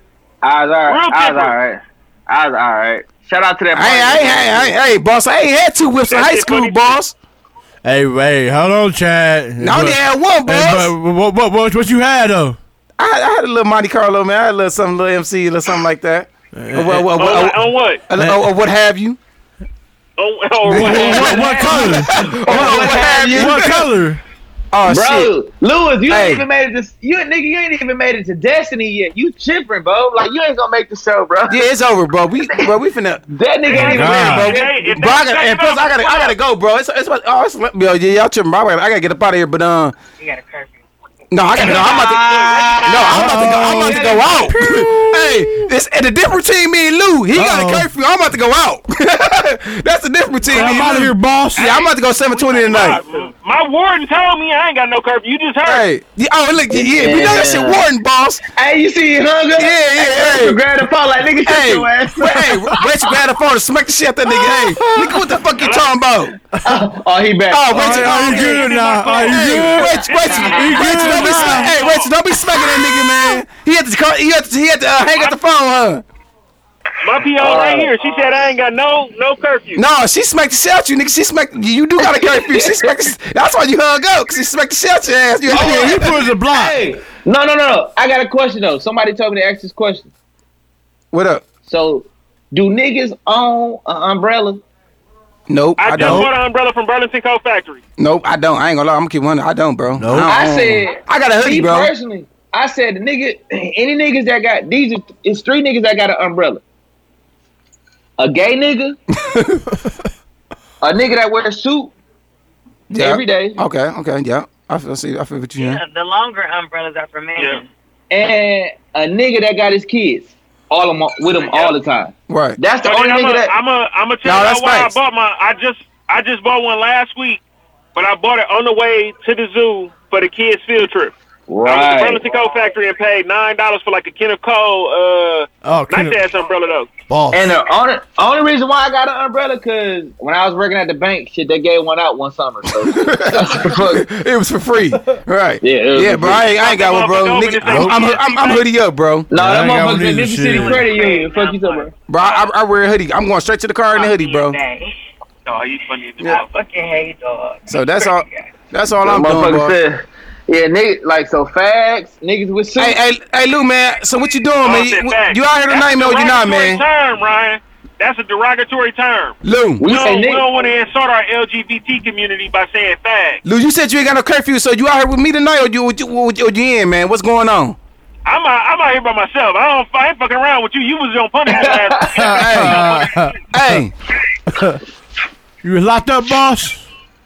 I was all right. Real I was people. all right. I was all right. Shout out to that. Hey, hey, hey, hey, hey, boss. I ain't had two whips in high school, boss. hey, wait, hold on, Chad. I only had one, boss. but, but what, what, what, what you had though? I, I had a little Monte Carlo, man. I had a little something, little MC, little something like that. Uh, Or what- what- On, what- on what? or- or- or what have you? On, on What, what? what, what color? Or what have you? What color? Oh, shit. Bro, Lewis, you Hey. ain't even made it to you nigga, you ain't even made it to Destiny yet. You chipping, bro. Like you ain't gonna make the show, bro. Yeah, Oh, it's over, bro. We, bro, we finna. That nigga ain't even God. made it, bro. If they- if they Bro, I gotta, check and it plus, out, I gotta, I gotta go, bro. It's, it's, what- oh, it's, yo, yeah, y'all tripping, bro. I gotta, I gotta get up out of here, but um, You got a curfew. no, I gotta, no, I'm about to, no, I'm about to go, I'm about to go out. hey, it's and the difference between me and Lou. He got Oh. Uh-oh. a curfew. I'm about to go out. That's the difference between I'm me and out of Lou. here, boss. Yeah, I'm about to go 720 tonight. My warden told me I ain't got no curfew. You just Hey, heard. yeah, oh look, yeah, yeah, we know that shit, Warden, boss. Hey, you see you hung up? Yeah, yeah, You hey. grabbed the phone like nigga shut Hey, your ass. wait, hey, Rachel grabbed the phone and smacked the shit out that nigga. Hey, nigga, what the fuck you talking about? oh, he back. All Oh, right, Rachel, oh, are you yeah. good now? Are you Hey, good? Rachel, Rachel, You Rachel, good don't be now? smacking. Hey, Rachel, don't be smacking that nigga, man. He had to call. He had to. He had to uh, hang up the phone. Huh? My PO right here. She said I ain't got no no curfew. No, she smacked the shit out you, nigga. She smacked. You do got a curfew. She smacked. The, that's why you hung up, cause she smacked the shit out your ass. You, Yeah, he put the block. Oh, Hey. No, no, no, no. I got a question though. Somebody told me to ask this question. what up? So do niggas own an umbrella? Nope, I, I, just don't. bought an umbrella from Burlington Coat Factory. Nope, I don't. I ain't gonna lie. I'm gonna keep one. I don't, bro. Nope. don't I own- said- I got a hoodie, Me bro. personally, I said the nigga, any niggas that got these, are- it's three niggas that got an umbrella. A gay nigga, a nigga that wears a suit Yeah. every day, Okay, okay, yeah. I feel, I see. I feel what you mean. Yeah, the longer umbrellas are for men. Yeah. and a nigga that got his kids, all of them with him all the time. Right. That's the But only then I'm nigga a, that. I'm a, I'm a tell No, y'all that's why facts. I bought my. I just, I just bought one last week, but I bought it on the way to the zoo for the kids' field trip. I went to Right. Burlington Coat Factory and paid nine dollars for like a Kenneth Cole, uh, Oh, nice Kenneth, ass umbrella though. boss. uh, And the only, only reason why I got an umbrella, cause when I was working at the bank, shit, they gave one out one summer. So it was for free. Right. Yeah, it was yeah, for bro. free. I ain't, I ain't got one, bro. Motherfucker, Nigga, don't I'm, I'm, I'm, I'm hoodie up, bro. no, I that ain't got one motherfucker's at either, Mississippi City shit. Credit Union. Fuck you, talking about? Bro, I, I wear a hoodie. I'm going straight to the car in the hoodie, bro. Day. No, he's funny as I well. fucking hate dog. So that's all. That's all That I'm doing, motherfucker bro. said, yeah, nigga, like so fags, niggas with suits. Hey, hey, hey, Lou, man. So what you doing, man? Austin, You, Oh, facts. you out here That's tonight, a man? Or you not, derogatory man? Term, Ryan. That's a derogatory term. Lou, we We say don't, we nigga. don't want to insult our LGBT community by saying fag. Lou, you said you ain't got no curfew, so you out here with me tonight, or you, or you, or you in, man? What's going on? I'm out, I'm out here by myself. I don't. I ain't fucking around with you. You was on punishment last week. hey, you was locked up, boss.